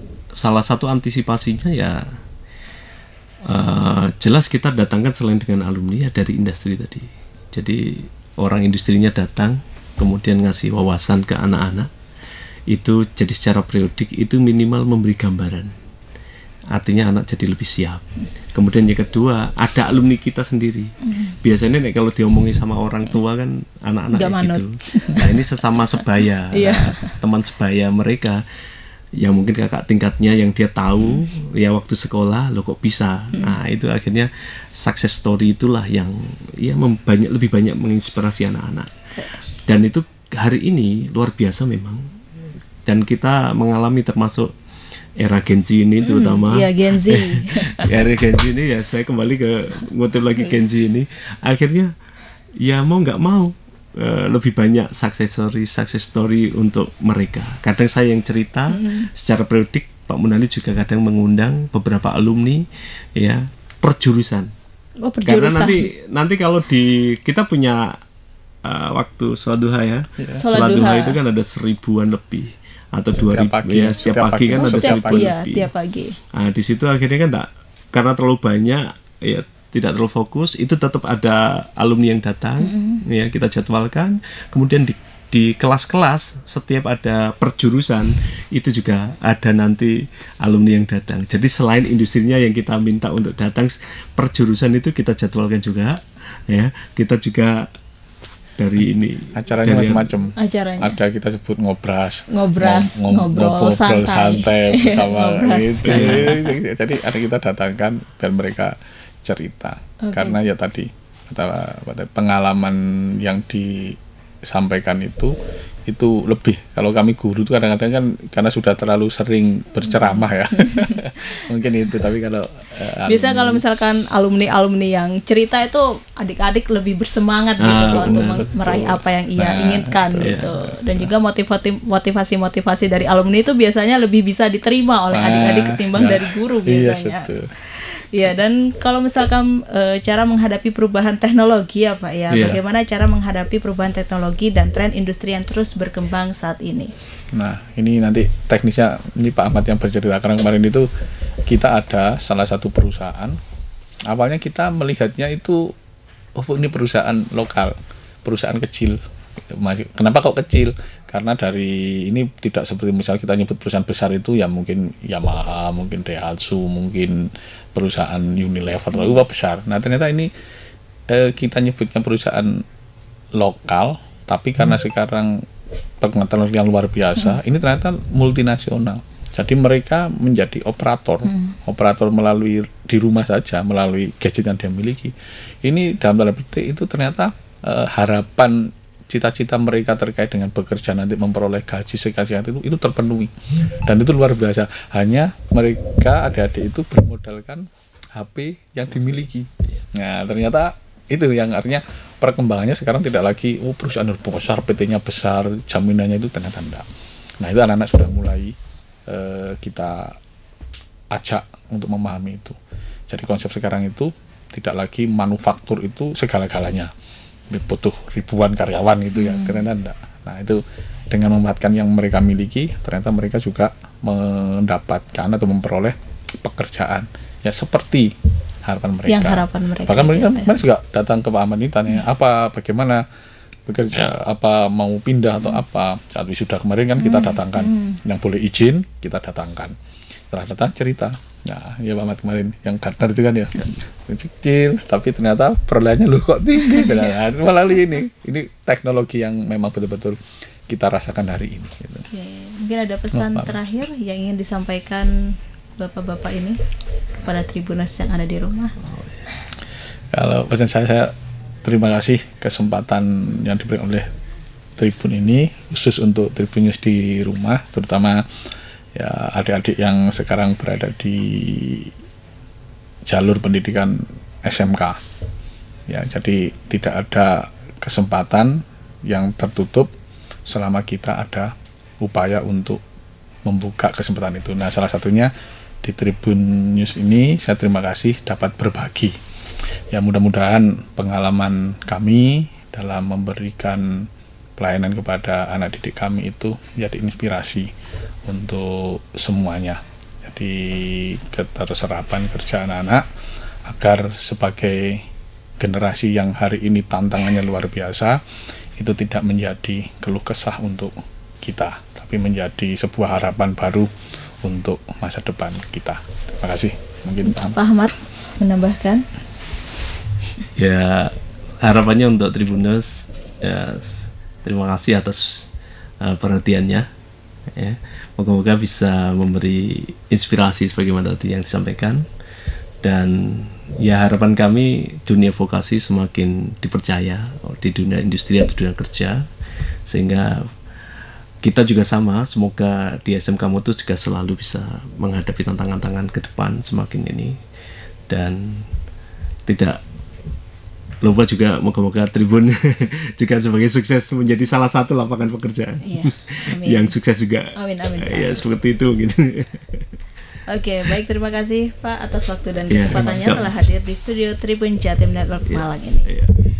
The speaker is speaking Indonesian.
salah satu antisipasinya ya uh, jelas kita datangkan selain dengan alumni ya dari industri tadi. Jadi orang industrinya datang kemudian ngasih wawasan ke anak-anak itu jadi secara periodik itu minimal memberi gambaran artinya anak jadi lebih siap. Kemudian yang kedua ada alumni kita sendiri. Biasanya nih kalau diomongin sama orang tua kan anak-anak gitu. Nah ini sesama sebaya, Iya. Nah, teman sebaya mereka yang mungkin kakak tingkatnya yang dia tahu ya waktu sekolah lo kok bisa. Nah itu akhirnya success story itulah yang ya banyak lebih banyak menginspirasi anak-anak. Dan itu hari ini luar biasa memang. Dan kita mengalami termasuk era Gen Z ini terutama Iya, Gen Z. era Gen Z ini ya saya kembali ke motif lagi Gen Z ini akhirnya ya mau nggak mau eh, lebih banyak success story success story untuk mereka kadang saya yang cerita secara periodik Pak Munali juga kadang mengundang beberapa alumni ya perjurusan Oh, karena perjurusan. nanti nanti kalau di kita punya eh, waktu sholat duha ya Sholat sholat duha duha. itu kan ada seribuan lebih atau dua Setiap ribu pagi. ya setiap, Setiap pagi, pagi. kan Oh, ada seribuan pagi. Iya, lebih tiap pagi. Nah, di situ akhirnya kan tak karena terlalu banyak ya tidak terlalu fokus itu tetap ada alumni yang datang ya kita jadwalkan kemudian di di kelas-kelas setiap ada perjurusan itu juga ada nanti alumni yang datang. Jadi selain industrinya yang kita minta untuk datang perjurusan itu kita jadwalkan juga ya. Kita juga dari ini Acaranya dari- macam-macam. Acaranya. Ada kita sebut ngobras, Ngobras, ngom- ngom- ngobrol santai. santai bersama Ngobras. gitu. Jadi ada kita datangkan biar mereka cerita. Oke. Karena ya tadi kata pengalaman yang disampaikan itu itu lebih kalau kami guru itu kadang-kadang kan karena sudah terlalu sering berceramah ya mungkin itu tapi kalau eh, Biasa alumni- kalau misalkan alumni-alumni yang cerita itu adik-adik lebih bersemangat gitu Ah, loh untuk meng- meraih betul. apa yang ia Nah, inginkan betul. gitu. Dan juga motivasi- motivasi-motivasi dari alumni itu biasanya lebih bisa diterima oleh Nah, adik-adik ketimbang nah, dari guru iya, biasanya. betul. Iya, dan kalau misalkan eh, cara menghadapi perubahan teknologi ya Pak ya, Iya. bagaimana cara menghadapi perubahan teknologi dan tren industri yang terus berkembang saat ini? Nah, ini nanti teknisnya ini Pak Ahmad yang bercerita karena kemarin itu kita ada salah satu perusahaan. Awalnya kita melihatnya itu oh ini perusahaan lokal, perusahaan kecil. Masih kenapa kok kecil? Karena dari ini tidak seperti misal kita nyebut perusahaan besar itu ya mungkin Yamaha, mungkin Daihatsu, mungkin perusahaan Unilever, itu besar. Nah, ternyata ini eh, kita nyebutnya perusahaan lokal, tapi karena sekarang pengetahuan yang luar biasa, ini ternyata multinasional. Jadi mereka menjadi operator, operator melalui di rumah saja melalui gadget yang dia miliki. Ini dalam tanda petik itu ternyata eh, harapan cita-cita mereka terkait dengan bekerja nanti memperoleh gaji sekian itu itu terpenuhi. Dan itu luar biasa. Hanya mereka adik-adik itu bermodalkan HP yang dimiliki. Nah ternyata itu yang artinya perkembangannya sekarang tidak lagi oh perusahaan besar PT-nya besar jaminannya itu ternyata enggak. Nah itu anak-anak sudah mulai eh, kita ajak untuk memahami itu. Jadi konsep sekarang itu tidak lagi manufaktur itu segala-galanya butuh ribuan karyawan gitu ya. Ternyata enggak nah itu dengan memanfaatkan yang mereka miliki ternyata mereka juga mendapatkan atau memperoleh pekerjaan ya seperti harapan mereka. Yang harapan mereka bahkan itu mereka apa ya? kemarin juga datang ke Pak Ahmad ini tanya apa bagaimana bekerja? Apa mau pindah atau apa? Saat wisuda kemarin kan kita datangkan. Yang boleh izin kita datangkan. Setelah datang cerita nah ya Pak Ahmad kemarin yang kantor itu kan ya kecil tapi ternyata perolehannya lu kok tinggi nah, melalui ini ini teknologi yang memang betul-betul kita rasakan hari ini gitu. Oke, mungkin ada pesan Lupa. terakhir yang ingin disampaikan bapak-bapak ini kepada Tribunas yang ada di rumah. Kalau pesan saya, saya terima kasih kesempatan yang diberikan oleh Tribun ini khusus untuk Tribun News di rumah, terutama ya adik-adik yang sekarang berada di jalur pendidikan SMK. Ya, jadi tidak ada kesempatan yang tertutup selama kita ada upaya untuk membuka kesempatan itu. Nah, salah satunya di Tribun News ini saya terima kasih dapat berbagi ya mudah-mudahan pengalaman kami dalam memberikan pelayanan kepada anak didik kami itu menjadi inspirasi untuk semuanya jadi keterserapan kerja anak-anak agar sebagai generasi yang hari ini tantangannya luar biasa itu tidak menjadi keluh kesah untuk kita tapi menjadi sebuah harapan baru untuk masa depan kita terima kasih mungkin. Pak Ahmad menambahkan. ya harapannya untuk Tribuners ya terima kasih atas uh, perhatiannya ya. Moga-moga bisa memberi inspirasi sebagaimana tadi yang disampaikan. Dan ya harapan kami dunia vokasi semakin dipercaya di dunia industri atau dunia kerja sehingga kita juga sama semoga di SMK Mutu juga selalu bisa menghadapi tantangan-tantangan ke depan semakin ini. Dan tidak lupa juga moga-moga Tribun juga sebagai sukses menjadi salah satu lapangan pekerjaan Iya, amin. yang sukses juga Amin, amin, Pak. ya seperti itu mungkin Oke, baik terima kasih Pak atas waktu dan Iya, kesempatannya siap. telah hadir di studio Tribun Jatim Network Malang ini. Iya.